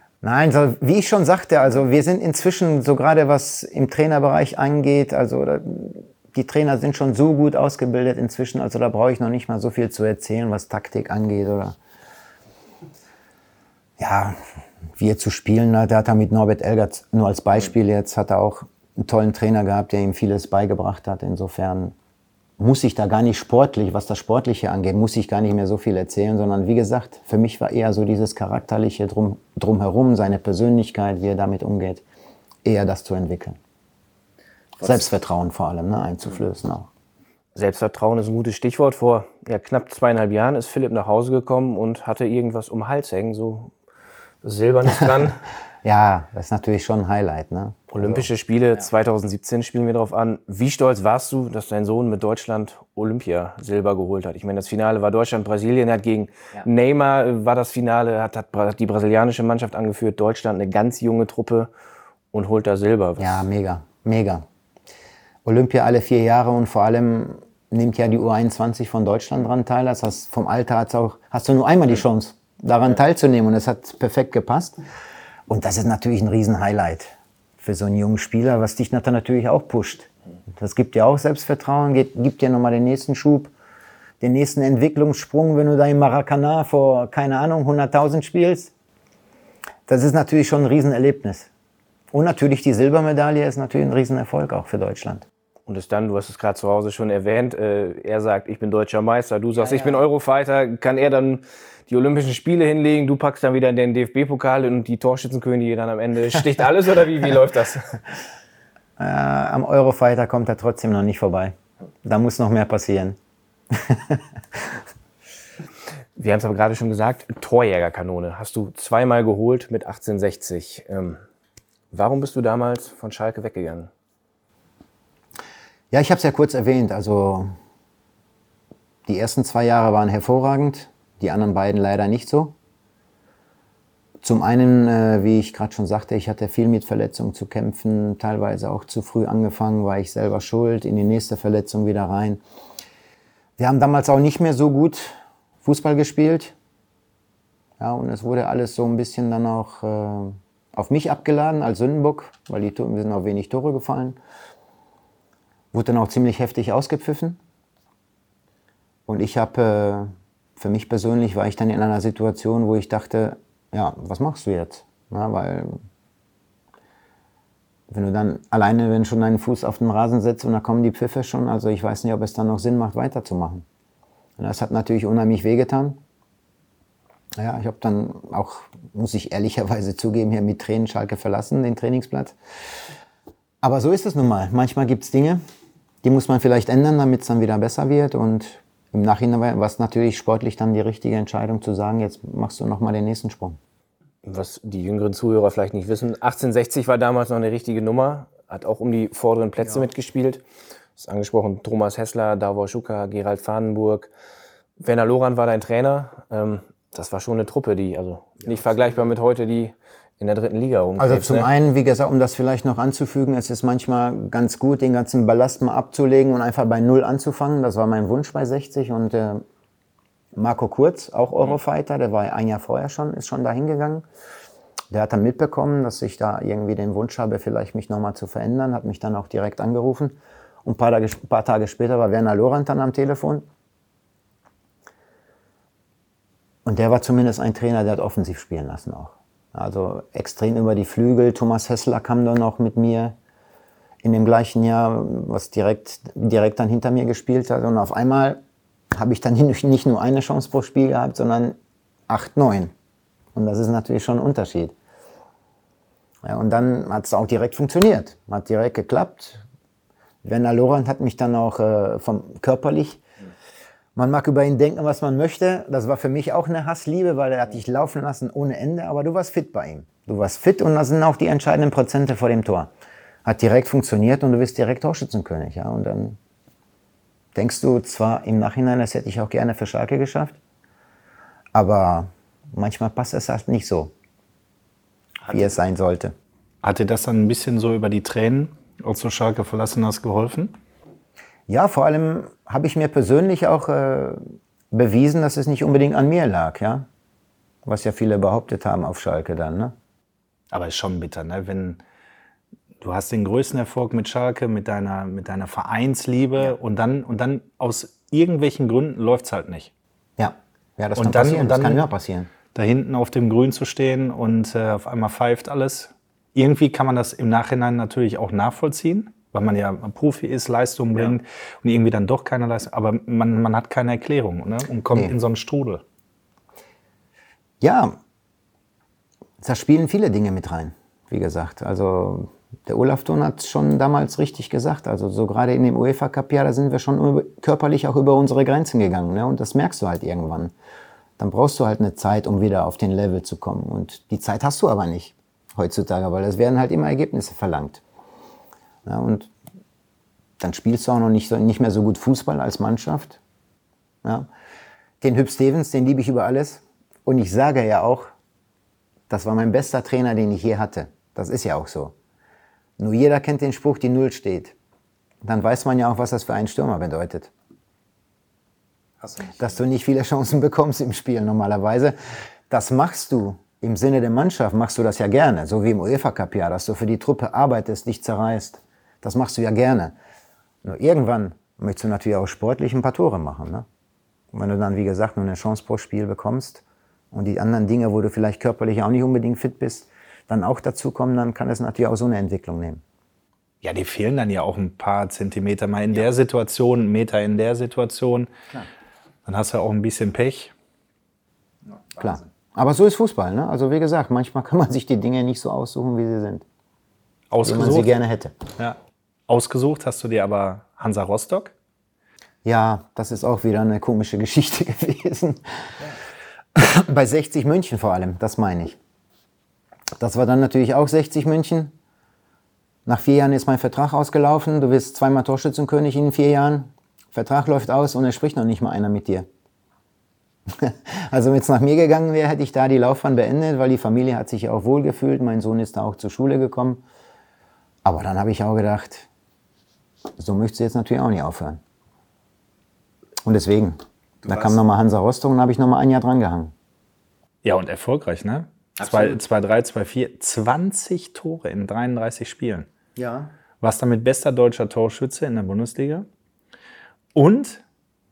Nein, so, wie ich schon sagte, also wir sind inzwischen so gerade was im Trainerbereich angeht, also die Trainer sind schon so gut ausgebildet inzwischen, also da brauche ich noch nicht mal so viel zu erzählen, was Taktik angeht oder ja, wie er zu spielen hat. Er hat er mit Norbert Elgert nur als Beispiel jetzt, hat er auch einen tollen Trainer gehabt, der ihm vieles beigebracht hat. Insofern muss ich da gar nicht sportlich, was das Sportliche angeht, muss ich gar nicht mehr so viel erzählen, sondern wie gesagt, für mich war eher so dieses Charakterliche drum, drumherum, seine Persönlichkeit, wie er damit umgeht, eher das zu entwickeln. Was? Selbstvertrauen vor allem, ne, einzuflößen auch. Selbstvertrauen ist ein gutes Stichwort. Vor ja, knapp zweieinhalb Jahren ist Philipp nach Hause gekommen und hatte irgendwas um den Hals hängen, so Silbernes dran. Ja, das ist natürlich schon ein Highlight. Ne? Olympische Spiele ja. 2017 spielen wir darauf an. Wie stolz warst du, dass dein Sohn mit Deutschland Olympia Silber geholt hat? Ich meine, das Finale war Deutschland-Brasilien, hat gegen ja. Neymar äh, war das Finale, hat, hat die brasilianische Mannschaft angeführt, Deutschland eine ganz junge Truppe und holt da Silber. Ja, mega, mega. Olympia alle vier Jahre und vor allem nimmt ja die U21 von Deutschland dran teil. Das heißt, vom Alter hat's auch, hast du nur einmal die Chance, daran teilzunehmen und es hat perfekt gepasst. Und das ist natürlich ein Riesen-Highlight für so einen jungen Spieler, was dich natürlich auch pusht. Das gibt dir auch Selbstvertrauen, gibt dir nochmal den nächsten Schub, den nächsten Entwicklungssprung, wenn du da im Maracanã vor, keine Ahnung, 100.000 spielst. Das ist natürlich schon ein Riesenerlebnis. Und natürlich die Silbermedaille ist natürlich ein Riesenerfolg auch für Deutschland. Und es dann, du hast es gerade zu Hause schon erwähnt, äh, er sagt, ich bin deutscher Meister, du sagst, ja, ja. ich bin Eurofighter, kann er dann die Olympischen Spiele hinlegen, du packst dann wieder den DFB-Pokal und die Torschützenkönige dann am Ende sticht alles oder wie, wie läuft das? Äh, am Eurofighter kommt er trotzdem noch nicht vorbei. Da muss noch mehr passieren. Wir haben es aber gerade schon gesagt, Torjägerkanone hast du zweimal geholt mit 1860. Ähm, warum bist du damals von Schalke weggegangen? Ja, ich habe es ja kurz erwähnt. Also die ersten zwei Jahre waren hervorragend, die anderen beiden leider nicht so. Zum einen, äh, wie ich gerade schon sagte, ich hatte viel mit Verletzungen zu kämpfen, teilweise auch zu früh angefangen, war ich selber schuld, in die nächste Verletzung wieder rein. Wir haben damals auch nicht mehr so gut Fußball gespielt. Ja, und es wurde alles so ein bisschen dann auch äh, auf mich abgeladen als Sündenbock, weil die, wir sind auch wenig Tore gefallen. Wurde dann auch ziemlich heftig ausgepfiffen. Und ich habe, äh, für mich persönlich war ich dann in einer Situation, wo ich dachte, ja, was machst du jetzt? Ja, weil wenn du dann alleine, wenn schon deinen Fuß auf den Rasen setzt und da kommen die Pfiffe schon, also ich weiß nicht, ob es dann noch Sinn macht, weiterzumachen. Und das hat natürlich unheimlich wehgetan. Ja, ich habe dann auch, muss ich ehrlicherweise zugeben, hier mit Tränen Schalke verlassen, den Trainingsplatz. Aber so ist es nun mal. Manchmal gibt es Dinge, die muss man vielleicht ändern, damit es dann wieder besser wird. Und im Nachhinein war es natürlich sportlich dann die richtige Entscheidung zu sagen, jetzt machst du nochmal den nächsten Sprung. Was die jüngeren Zuhörer vielleicht nicht wissen, 1860 war damals noch eine richtige Nummer, hat auch um die vorderen Plätze ja. mitgespielt. Das ist angesprochen, Thomas Hessler, Davor Schuka, Gerald Fahnenburg. Werner Loran war dein Trainer. Ähm, das war schon eine Truppe, die, also nicht vergleichbar mit heute, die in der dritten Liga rumkrebst. Also zum ne? einen, wie gesagt, um das vielleicht noch anzufügen, es ist manchmal ganz gut, den ganzen Ballast mal abzulegen und einfach bei Null anzufangen. Das war mein Wunsch bei 60 und äh, Marco Kurz, auch Eurofighter, der war ein Jahr vorher schon, ist schon dahin gegangen. Der hat dann mitbekommen, dass ich da irgendwie den Wunsch habe, vielleicht mich nochmal zu verändern, hat mich dann auch direkt angerufen. Und ein paar Tage, paar Tage später war Werner Lorand dann am Telefon. Und der war zumindest ein Trainer, der hat offensiv spielen lassen auch. Also extrem über die Flügel. Thomas Hessler kam dann auch mit mir in dem gleichen Jahr, was direkt, direkt dann hinter mir gespielt hat. Und auf einmal habe ich dann nicht nur eine Chance pro Spiel gehabt, sondern acht, neun. Und das ist natürlich schon ein Unterschied. Ja, und dann hat es auch direkt funktioniert. Hat direkt geklappt. Werner Lorand hat mich dann auch äh, vom körperlich man mag über ihn denken, was man möchte. Das war für mich auch eine Hassliebe, weil er hat dich laufen lassen ohne Ende, aber du warst fit bei ihm. Du warst fit und das sind auch die entscheidenden Prozente vor dem Tor. Hat direkt funktioniert und du bist direkt Torschützenkönig. Ja? Und dann denkst du zwar im Nachhinein, das hätte ich auch gerne für Schalke geschafft, aber manchmal passt es halt nicht so, wie es sein sollte. Hat dir das dann ein bisschen so über die Tränen, als du Schalke verlassen hast, geholfen? Ja, vor allem habe ich mir persönlich auch äh, bewiesen, dass es nicht unbedingt an mir lag, ja. Was ja viele behauptet haben auf Schalke dann, ne? Aber ist schon bitter, ne? Wenn du hast den größten Erfolg mit Schalke, mit deiner, mit deiner Vereinsliebe ja. und, dann, und dann aus irgendwelchen Gründen läuft es halt nicht. Ja, ja das und kann dann, passieren. Und dann, das kann immer passieren. Da hinten auf dem Grün zu stehen und äh, auf einmal pfeift alles. Irgendwie kann man das im Nachhinein natürlich auch nachvollziehen weil man ja Profi ist, Leistung bringt ja. und irgendwie dann doch keine Leistung, aber man, man hat keine Erklärung ne? und kommt nee. in so einen Strudel. Ja, da spielen viele Dinge mit rein, wie gesagt. Also der Olaf Thun hat es schon damals richtig gesagt. Also so gerade in dem UEFA Cup Jahr, da sind wir schon körperlich auch über unsere Grenzen gegangen. Ne? Und das merkst du halt irgendwann. Dann brauchst du halt eine Zeit, um wieder auf den Level zu kommen. Und die Zeit hast du aber nicht heutzutage, weil es werden halt immer Ergebnisse verlangt. Ja, und dann spielst du auch noch nicht, so, nicht mehr so gut Fußball als Mannschaft. Ja. Den Hüb Stevens, den liebe ich über alles. Und ich sage ja auch, das war mein bester Trainer, den ich je hatte. Das ist ja auch so. Nur jeder kennt den Spruch, die Null steht. Dann weiß man ja auch, was das für einen Stürmer bedeutet. Du Dass du nicht viele Chancen bekommst im Spiel normalerweise. Das machst du im Sinne der Mannschaft, machst du das ja gerne. So wie im UEFA Cup ja, dass du für die Truppe arbeitest, dich zerreißt. Das machst du ja gerne. Nur irgendwann möchtest du natürlich auch sportlich ein paar Tore machen. Ne? Und wenn du dann, wie gesagt, nur eine Chance pro Spiel bekommst und die anderen Dinge, wo du vielleicht körperlich auch nicht unbedingt fit bist, dann auch dazu kommen, dann kann es natürlich auch so eine Entwicklung nehmen. Ja, die fehlen dann ja auch ein paar Zentimeter mal in der Situation, einen Meter in der Situation. Dann hast du auch ein bisschen Pech. Klar. Aber so ist Fußball. Ne? Also wie gesagt, manchmal kann man sich die Dinge nicht so aussuchen, wie sie sind. Wie man sie Ausgesucht, gerne hätte. ja. Ausgesucht hast du dir aber Hansa Rostock. Ja, das ist auch wieder eine komische Geschichte gewesen. Bei 60 München vor allem, das meine ich. Das war dann natürlich auch 60 München. Nach vier Jahren ist mein Vertrag ausgelaufen. Du bist zweimal Torschützenkönig in vier Jahren. Vertrag läuft aus und es spricht noch nicht mal einer mit dir. Also wenn es nach mir gegangen wäre, hätte ich da die Laufbahn beendet, weil die Familie hat sich auch wohlgefühlt. Mein Sohn ist da auch zur Schule gekommen. Aber dann habe ich auch gedacht, so möchtest du jetzt natürlich auch nicht aufhören. Und deswegen, da kam nochmal Hansa Rostock und habe ich nochmal ein Jahr dran gehangen. Ja, und erfolgreich, ne? 2-3, 2-4, 20 Tore in 33 Spielen. Ja. Warst damit bester deutscher Torschütze in der Bundesliga. Und